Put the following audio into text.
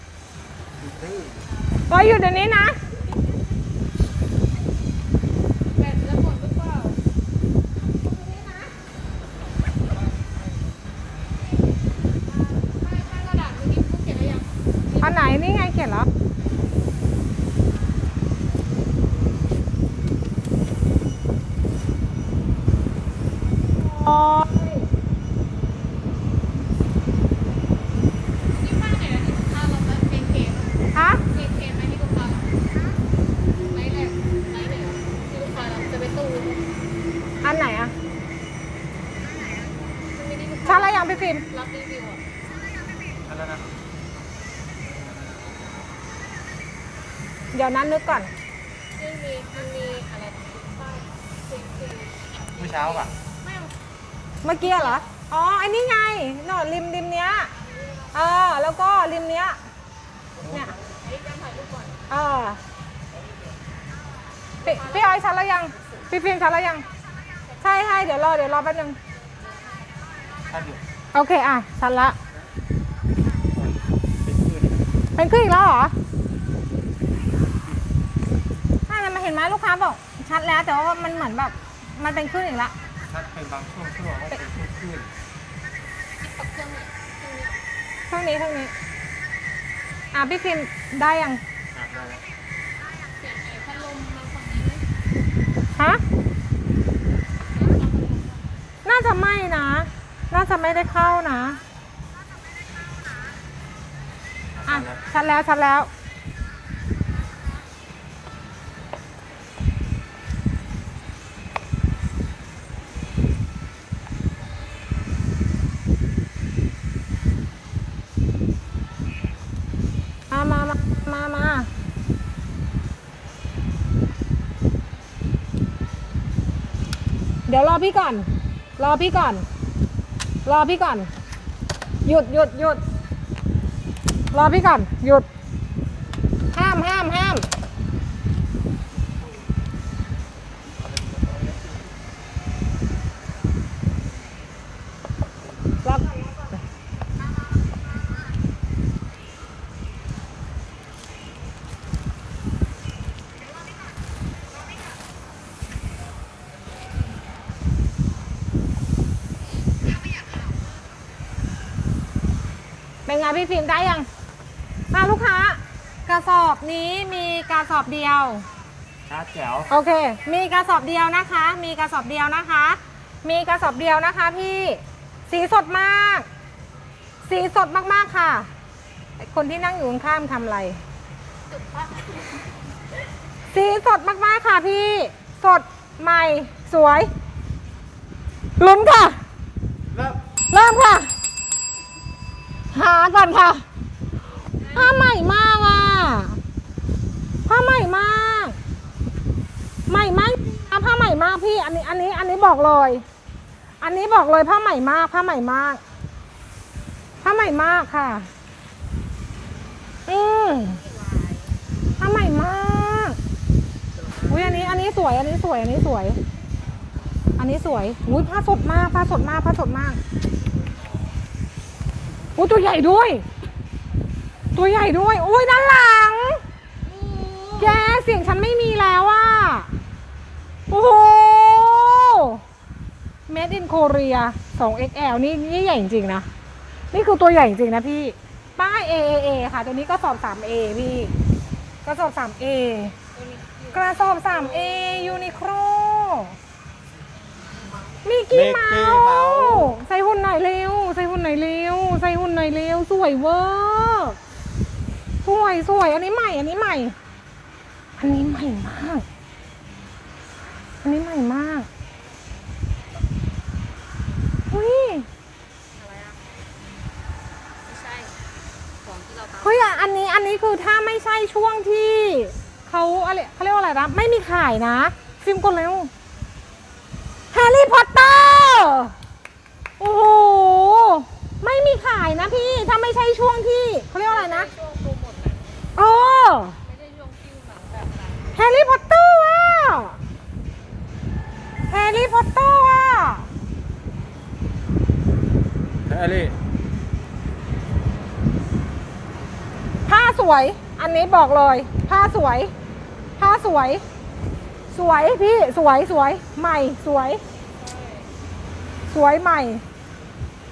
รออยู่เดี๋ยวนี้นะแบตจะหมดหรือเปล่าใช่ใช่กระดาษเมื่อกี้พูดเขียนอะไรยังอันไหนนี่ไงเขียนแล้ว อ๋อ ที่บ้านไหนนะที่ลูกค้าเราจะเพนเค้ก ฮะ เพนเค้กไหมที่ลูกค้าเราไลท์แหละไลท์ไหนอะที่ลูกค้าเราจะไปตู้ อันไหนอะ มันไม่ได้ลูก ชั ค้า ดแล้ว ยังพี่ฟิล์มรับรีวิวอะอันแล้วนะเดี๋ยวนั้นนึกก่อนมันมีมันมีอะไรป้ายเพนเค้กเมื่อเช้าป่ะไม่เมื่อกี้เหรอ อ๋ออันนี้ไงโน่นริมริมเนี้ยเออแล้วก็ริมเนี้ยเนี่ยไอ้การถ่ายรูปก่อนเออพี่พี่ออยชัดแล้วยัง พี่ฟิล์มชัดแล้วยัง ใช่ใช่เดี๋ยวรอเดี๋ยวรอแป๊บนึงท่านอยู่ โอเคอะชัดละเป็นคลื่นเป็นขึ้นอีกแล้วเหรอไม่มันมาเห็นไหมลูกค้าบอกชัดแล้วแต่ว่ามันเหมือนแบบ มันเป็นขึ้นอีกละถ้าเป็นบางช่วงช่วงก็เป็นคลื่นคลื่นปักเครื่องเนี่ยเครื่องนี้เท่านี้เท่านี้ อะพี่ฟิล์มได้ยังอะได้แล้วเสียงไอ้พัดลมมาฝั่งนี้ไหมฮะ น่าจะไม่นะ น่าจะไม่ได้เข้านะ อะ ชัดแล้ว ชัดแล้ว มามามามามาเดี๋ยวรอพี่ก่อน รอพี่ก่อน รอพี่ก่อน หยุดหยุดหยุดรอพี่ก่อน หยุด ห้ามห้ามห้ามรอก่อนรอก่อน ไงพี่ฟิล์มได้ยังอะลูกค้ากระสอบนี้มีกระสอบเดียวชาร์จแจ๋วโอเค มีกระสอบเดียวนะคะ มีกระสอบเดียวนะคะ มีกระสอบเดียวนะคะพี่สีสดมาก สีสดมากๆค่ะไอ้คนที่นั่งอยู่ข้างๆทำอะไรจุดปะสีสดมากๆค่ะพี่สดใหม่สวยลุ้นค่ะ เริ่มเริ่มค่ะ หาก่อนค่ะ ผ้าใหม่มากอะ ผ้าใหม่มาก ใหม่มากอะผ้าใหม่มากพี่ อันนี้ อันนี้ อันนี้บอกเลย อันนี้บอกเลยผ้าใหม่มาก ผ้าใหม่มาก ผ้าใหม่มากค่ะ อืมผ้าใหม่มากอุ้ยอันนี้ อันนี้สวย อันนี้สวย อันนี้สวย อันนี้สวยอุ้ยผ้าสดมาก ผ้าสดมาก ผ้าสดมาก อุ้ยตัวใหญ่ด้วย ตัวใหญ่ด้วยอุ้ยด้านหลัง แกเสียงฉันไม่มีแล้วอะ โอ้โห Made in Korea 2XL นี่นี่ใหญ่จริงๆนะ นี่คือตัวใหญ่จริงๆนะพี่ ป้าย AAA ค่ะ ตัวนี้ก็สอบ 3A พี่ก็สอบ 3A กระสอบ 3A Uniqlo มิกกี้เมาส์ใส่หุ่นหน่อยเร็ว ใส่หุ่นหน่อยเร็ว ใส่หุ่นหน่อยเร็ว สวยเวอร์สวยสวยอันนี้ใหม่ อันนี้ใหม่ อันนี้ใหม่มาก อันนี้ใหม่มากอุ้ยอะไรอะ ไม่ใช่ ของที่เราตามเฮ้ยอะอันนี้อันนี้คือถ้าไม่ใช่ช่วงที่เขาอะไรเขาเรียกว่าอะไรนะไม่มีขายนะ ฟิล์มกดเร็วแฮร์รี่พอตเตอร์โอ้โห ไม่มีขายนะ พี่ถ้าไม่ใช่ช่วงที่เขาเรียกว่าอะไรนะช่วงโปรโมทหนังเออไม่ได้ช่วงคิวหนังแบบนั้นแฮร์รี่พอตเตอร์อะแฮร์รี่พอตเตอร์อะแอลลี่ผ้าสวย อันนี้บอกเลย ผ้าสวย ผ้าสวย สวยพี่สวยสวยใหม่สวย สวยใหม่